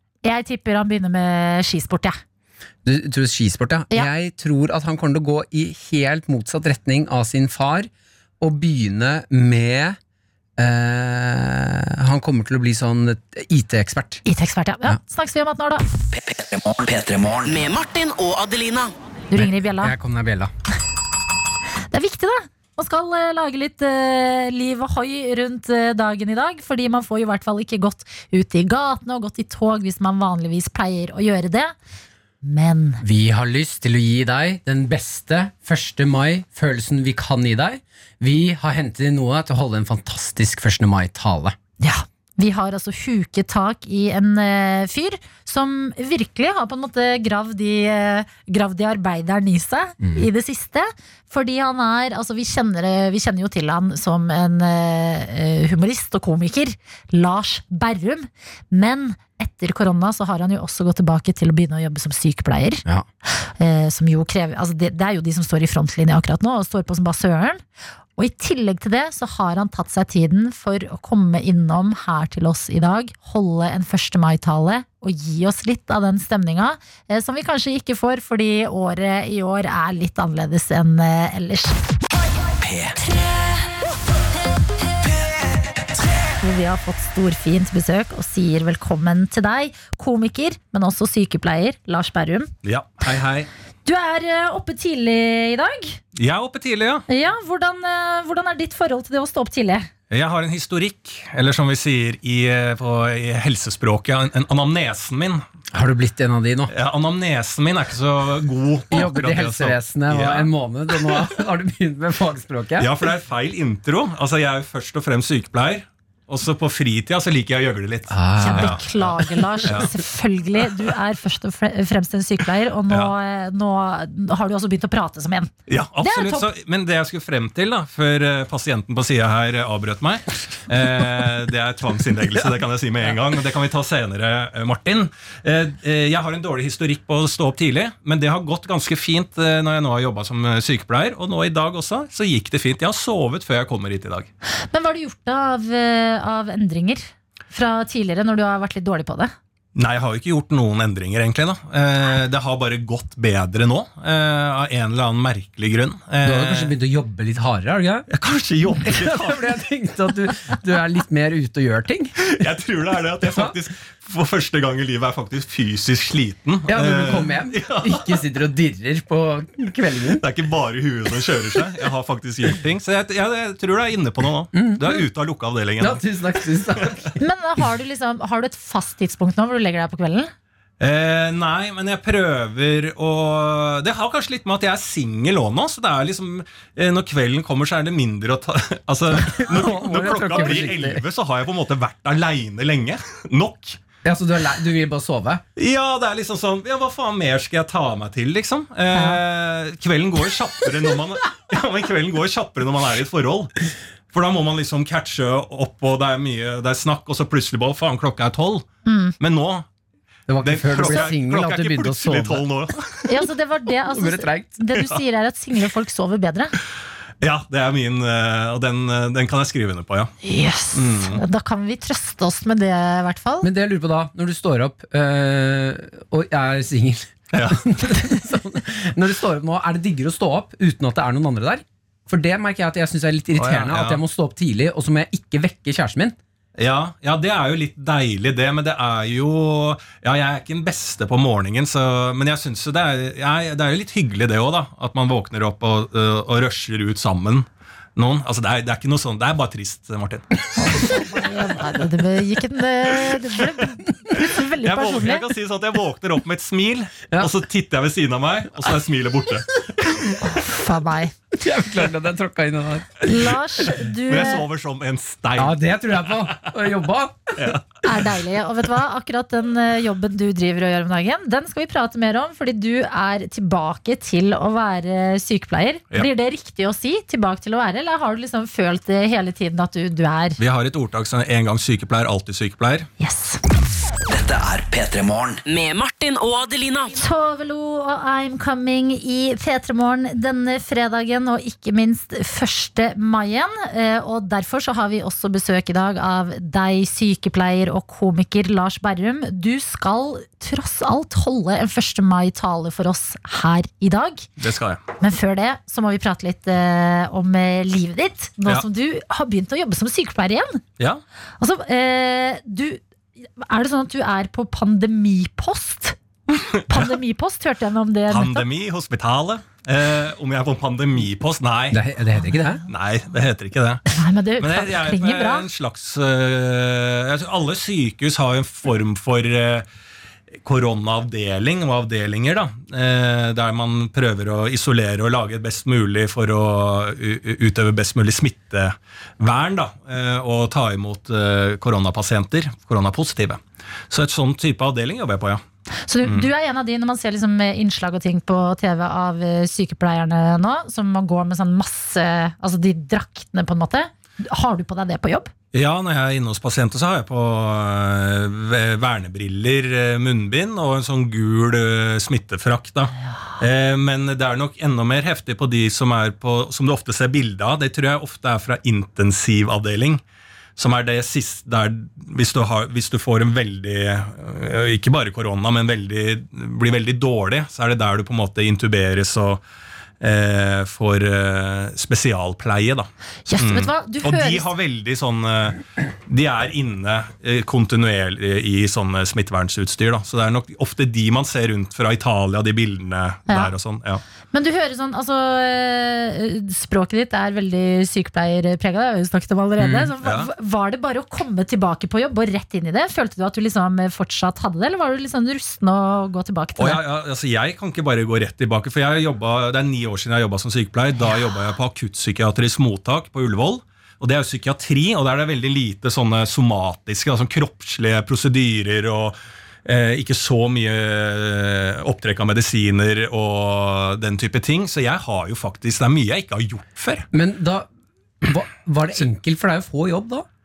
jeg tipper han begynner med skisport, jeg. Du tror skisport, ja. Ja. Jeg tror at han kommer til å gå i helt motsatt retning av sin far og begynne med eh, Han kommer til å bli sånn IT-ekspert. IT-ekspert, ja. ja. Snakkes vi om 18 år, da. P3morgen, P3morgen. Med Martin og Adelina. Du ringer i bjella. Jeg kom ned bjella. Det er viktig, det. Man skal eh, lage litt eh, liv og hoi rundt eh, dagen i dag, fordi man får i hvert fall ikke gått ut i gatene og gått i tog hvis man vanligvis pleier å gjøre det. Men Vi har lyst til å gi deg den beste 1. mai-følelsen vi kan gi deg. Vi har hentet inn noe til å holde en fantastisk 1. mai-tale. ja, vi har altså huket tak i en eh, fyr som virkelig har på en måte gravd i, eh, gravd i arbeideren i seg i det siste. Fordi han er Altså, vi kjenner, eh, vi kjenner jo til han som en eh, eh, humorist og komiker. Lars Berrum. Men etter korona så har han jo også gått tilbake til å begynne å jobbe som sykepleier. Ja. Eh, som jo krever, altså det, det er jo de som står i frontlinja akkurat nå, og står på som bare søren. Og i tillegg til det så har han tatt seg tiden for å komme innom her til oss i dag, holde en 1. mai-tale og gi oss litt av den stemninga eh, som vi kanskje ikke får fordi året i år er litt annerledes enn eh, ellers. Hvor vi har fått storfint besøk og sier velkommen til deg, komiker, men også sykepleier, Lars Berrum. Ja, hei hei. Du er eh, oppe tidlig i dag. Jeg er oppe tidlig, ja. Ja, hvordan, eh, hvordan er ditt forhold til det å stå opp tidlig? Jeg har en historikk, eller som vi sier i, eh, på, i helsespråket, en, en anamnesen min. Har du blitt en av de nå? Ja, anamnesen min er ikke så god. på Jobbet i akkurat det å stå- helsevesenet nå ja. en måned, og nå har du begynt med fagspråket. Ja, for det er feil intro. Altså, Jeg er jo først og fremst sykepleier. Også på fritida så liker jeg å gjøgle litt. Ah. Jeg Ja. beklager, Lars. Selvfølgelig. Du er først og fre- fremst en sykepleier, og nå, eh, nå har du også begynt å prate som en. Ja, absolutt. topp. Så, men det jeg skulle frem til, da, før eh, pasienten på sida her eh, avbrøt meg, eh, det er tvangsinnleggelse. Det kan jeg si med en gang. og Det kan vi ta senere, eh, Martin. Eh, eh, jeg har en dårlig historikk på å stå opp tidlig, men det har gått ganske fint eh, når jeg nå har jobba som eh, sykepleier. Og nå i dag også, så gikk det fint. Jeg har sovet før jeg kommer hit i dag. Men hva har du gjort av, eh, av endringer fra tidligere, når du har vært litt dårlig på det? Nei, jeg har jo ikke gjort noen endringer, egentlig. da. Eh, det har bare gått bedre nå, eh, av en eller annen merkelig grunn. Eh, Du har jo kanskje begynt å jobbe litt hardere? har du ikke? jeg kanskje jobber litt det? Fordi jeg tenkte at du, du er litt mer ute og gjør ting. Jeg tror det er det at jeg faktisk for første gang i livet er faktisk fysisk sliten. Ja, Når du Eh, kommer hjem. Ikke sitter og dirrer på kveldingen. Det er ikke bare huet som kjører seg. Jeg har faktisk gjort ting. Så jeg, jeg, jeg tror du er inne på noe nå. Du er ute av lukka avdelingen. Mm, Ja, tusen takk, tusen takk. Men eh, har du, liksom, har du et fast tidspunkt nå hvor du legger deg på kvelden? Eh, nei, men jeg prøver å Det har kanskje litt med at jeg er singel òg nå. Så det er liksom eh, Når kvelden kommer, så er det mindre å ta Altså, når, Nå når må jeg klokka tråkke blir forsiktig. elleve, så har jeg på en måte vært aleine lenge. Nok. Ja, så du, er lei, du vil bare sove? Ja, det er liksom sånn Ja, hva faen mer skal jeg ta meg til, liksom? Eh, kvelden går kjappere når man Ja, men kvelden går kjappere når man er i et forhold. For da må man liksom catche opp, og det er mye Det er snakk, og så plutselig bare Faen, klokka er tolv. Men nå Det var ikke den- før du ble klokka, singel klokka at er du ikke begynte å plutselig sove. tolv nå. Ja, så det, var det, altså, Nå blir det treigt. det du sier, er at single folk sover bedre. Ja, det er min eh, Og den, eh, den kan jeg skrive under på, ja. Yes. Mm. Da kan vi trøste oss med det, i hvert fall. Men det jeg lurer på da, når du står opp øh, og jeg er singel Sånn. Ja. Når du står opp nå, Er det diggere å stå opp uten at det er noen andre der? For det merker jeg at jeg syns er litt irriterende. Å, ja, ja. At jeg må stå opp tidlig, og så må jeg ikke vekke kjæresten min. Ja, ja, det er jo litt deilig, det. Men det er jo Ja, jeg er ikke den beste på morgenen, så, men jeg syns jo det er, jeg, det er jo litt hyggelig, det òg, da. At man våkner opp og, øh, og rusher ut sammen. Noen. Altså, det er, det er ikke noe sånn, det er bare trist, Martin. Nei, det- det ble- gikk en eh, Det ble plutselig veldig Jeg, våkner, personlig. jeg kan si sånn at jeg våkner opp med et smil, og så titter jeg ved siden av meg, og så er smilet borte. Faen meg. Jeg beklager at jeg tråkka inn i det der. Lars, du Men jeg eh, sover som en stein. Ja, det tror jeg på. Og jobba. er deilig. Og vet du hva? Akkurat den eh, jobben du driver og gjør om dagen, den skal vi prate mer om, fordi du er tilbake til å være sykepleier. Ja. Blir det riktig å si? Tilbake til å være? Eller har du liksom følt det hele tiden at du, du er Vi har et ordtak som er en gang sykepleier, alltid sykepleier. Dette er P3 Morgen. Med Martin og Adelina. Tove Lo og I'm Coming i P3 Morgen denne fredagen, og ikke minst 1. mai igjen. Eh, Og derfor så har vi også besøk i dag av deg, sykepleier og komiker Lars Berrum. Du skal tross alt holde en 1. mai-tale for oss her i dag. Det skal jeg. Men før det så må vi prate litt eh, om eh, livet ditt, nå Ja. som du har begynt å jobbe som sykepleier igjen. Ja. Altså, eh, du Er det sånn at du er på pandemipost? Pandemipost, hørte jeg noe om det nettopp? Pandemi, hospitalet. Eh, om jeg er på pandemipost? Nei. Det, heter ikke det? Nei, det heter ikke det. Nei, men det Men jeg, jeg, klinger jeg, bra. en slags øh, jeg tror Alle sykehus har jo en form for øh, koronaavdeling og avdelinger, da. Eh, der man prøver å isolere og lage best mulig for å u- u- utøve best mulig smittevern, da. eh, og ta imot eh, koronapasienter, koronapositive. Så et sånn type avdeling jobber jeg på, ja. Så du, Mm. du er en av de, når man ser liksom eh, innslag og ting på TV av eh, sykepleierne nå, som man går med sånn masse Altså de draktene, på en måte. Har du på deg det på jobb? Ja, når jeg er inne hos pasienter, så har jeg på øh, ve- vernebriller, øh, munnbind og en sånn gul øh, smittefrakk. da. Eh, Men det er nok enda mer heftig på de som, er på, som du ofte ser bilde av. Det tror jeg ofte er fra intensivavdeling. Som er det siste der hvis du, har, hvis du får en veldig øh, Ikke bare korona, men veldig, blir veldig dårlig, så er det der du på en måte intuberes og eh, får eh, spesialpleie, da. Yes, vet du hva? Du Mm. og de høres- har veldig sånn eh, De er inne eh, kontinuerlig i sånn eh, smittevernutstyr, da. Så det er nok ofte de man ser rundt fra Italia, de bildene Ja. der og sånn. Ja. Men du hører sånn, altså eh, Språket ditt er veldig sykepleierprega, det har vi jo snakket om allerede. Mm, Så, hva- ja. Var det bare å komme tilbake på jobb og rett inn i det? Følte du at du liksom fortsatt hadde det, eller var du liksom rusten å gå tilbake til Og det? jeg, jeg- altså jeg kan ikke bare gå rett tilbake, for jeg har jobbet, det er ni år siden jeg jobba som sykepleier. Da jobba jeg på akuttpsykiatrisk mottak på Ullevål. Og det er jo psykiatri, og der er det veldig lite sånne somatiske, altså kroppslige prosedyrer og eh, ikke så mye eh, opptrekk av medisiner og den type ting. Så jeg har jo faktisk Det er mye jeg ikke har gjort før. Men da hva, Var det enkelt for deg å få jobb da?